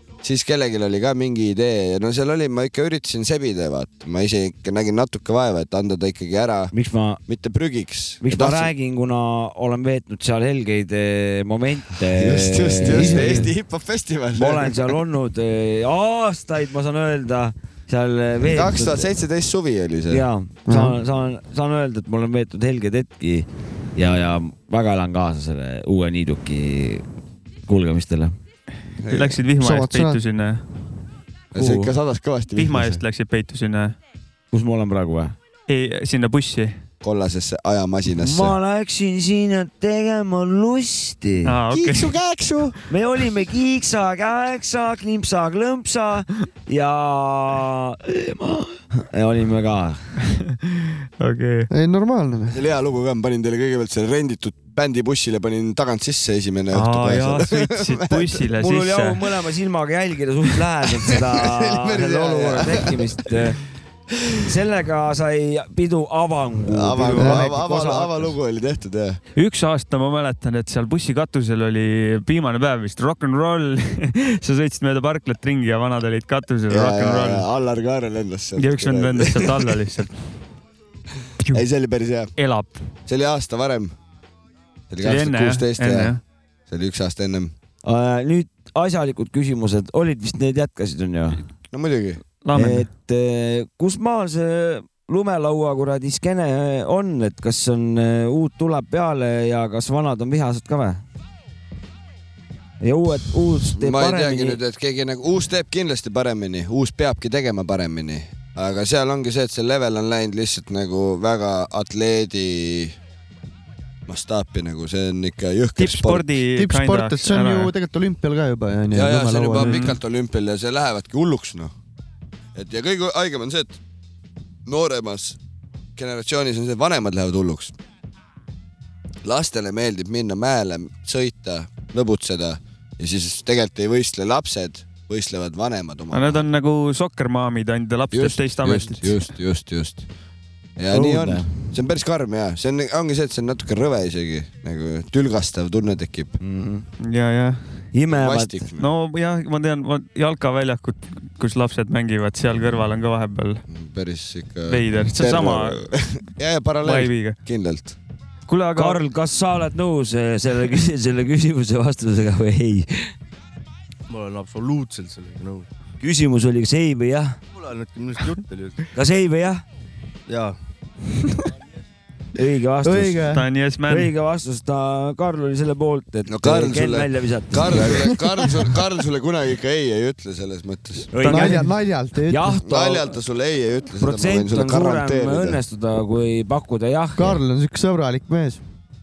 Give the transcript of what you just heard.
siis kellelgi oli ka mingi idee ja no seal oli , ma ikka üritasin sebida , vaata , ma ise ikka nägin natuke vaeva , et anda ta ikkagi ära . miks ma , mitte prügiks . miks ma räägin , kuna olen veetnud seal helgeid eh, momente . just , just , just , Eesti hip-hop festival . ma olen seal olnud eh, aastaid , ma saan öelda , seal eh, veetnud . kaks tuhat seitseteist suvi oli see . ja saan , saan , saan öelda , et ma olen veetnud helgeid hetki ja , ja väga elan kaasa selle uue niiduki kulgemistele . Läksid vihma eest peitu sinna ? See ikka sadas kõvasti vihma vihmasse. eest läksid peitu sinna ? kus ma olen praegu või ? ei , sinna bussi . kollasesse ajamasinasse ma läksin sinna tegema lusti Aa, okei. kiiksu-kääksu . me olime kiiksa-kääksa , klimpsa-klõmpsa ja... ja olime ka . okei okay. . ei , noh. normaalne . see oli hea lugu ka , ma panin teile kõigepealt selle renditud bändibussile , panin tagant sisse esimene õhtu Aa, jaa, sõitsid bussile mul oli äh, au mõlema silmaga jälgida suht lähedalt seda See oli päris selle hea, olukorra jah. tekkimist . sellega sai pidu avangu . aval , aval , aval , avalugu oli tehtud jah . üks aasta ma mäletan , et seal bussikatusel oli viimane päev vist rock n roll . sa sõitsid mööda parklat ringi ja vanad olid katusel Ja, rock n ja, roll . ja, Allar Kaare lendas sealt . ja üks vend lendas sealt alla lihtsalt . ei , see oli päris hea . elab . see oli aasta varem . See oli see oli kaks enne, tuhat jah? kuusteist Enne, ja jah. see oli üks aasta ennem . Äh, nüüd asjalikud küsimused , olid vist need jätkasid onju ? no muidugi . Laamen. et eh, kus maal see lumelaua kuradi skeene on , et kas on eh, uut tuleb peale ja kas vanad on vihased ka või ? ja uued , uus teeb ma ei teagi paremini nüüd , et keegi nagu , uus teeb kindlasti paremini , uus peabki tegema paremini , aga seal ongi see , et see level on läinud lihtsalt nagu väga atleedi mastaapi nagu , see on ikka jõhker sport . tippsport , et see on ju tegelikult olümpial ka juba onju . ja , ja see on juba pikalt olümpial ja see lähevadki hulluks noh . et ja kõige haigem on see , et nooremas generatsioonis on see , et vanemad lähevad hulluks . lastele meeldib minna mäele , sõita , lõbutseda ja siis tegelikult ei võistle lapsed , võistlevad vanemad aga oma . need on nagu sokkermaamid , ainult laps teeb Just, teist ametit . just , just , just . Õudne. ja Õudne. nii on , see on päris karm ja see on , ongi see , et see on natuke rõve isegi nagu tülgastav tunne tekib noh. mm . -hmm. ja , ja . Imevad. Vastik. no jah , ma tean , jalkaväljakut , kus lapsed mängivad , seal kõrval on ka vahepeal päris ikka . veider , see on sama . ja , ja paralleel vibe'iga. , kindlalt . kuule , aga . Karl , kas sa oled nõus eh, selle , selle küsimuse vastusega või ei ? ma olen absoluutselt sellega nõus . küsimus oli , kas ei või jah ? mul on nüüd millest jutt oli . kas ei või jah ? jaa . õige vastus . Õige. Ta on yes man. õige vastus , ta , Karl oli selle poolt , et no, Karl Ken sulle- välja visata . Karl sulle , Karl sulle , Karl sulle kunagi ikka ei ei ütle selles mõttes . Õige. Nalja- naljalt ei ütle. Jah, ta- naljalt ta sulle ei ei ütle . protsent on suurem . õnnestuda , kui pakkuda jah . Karl on siuke sõbralik mees .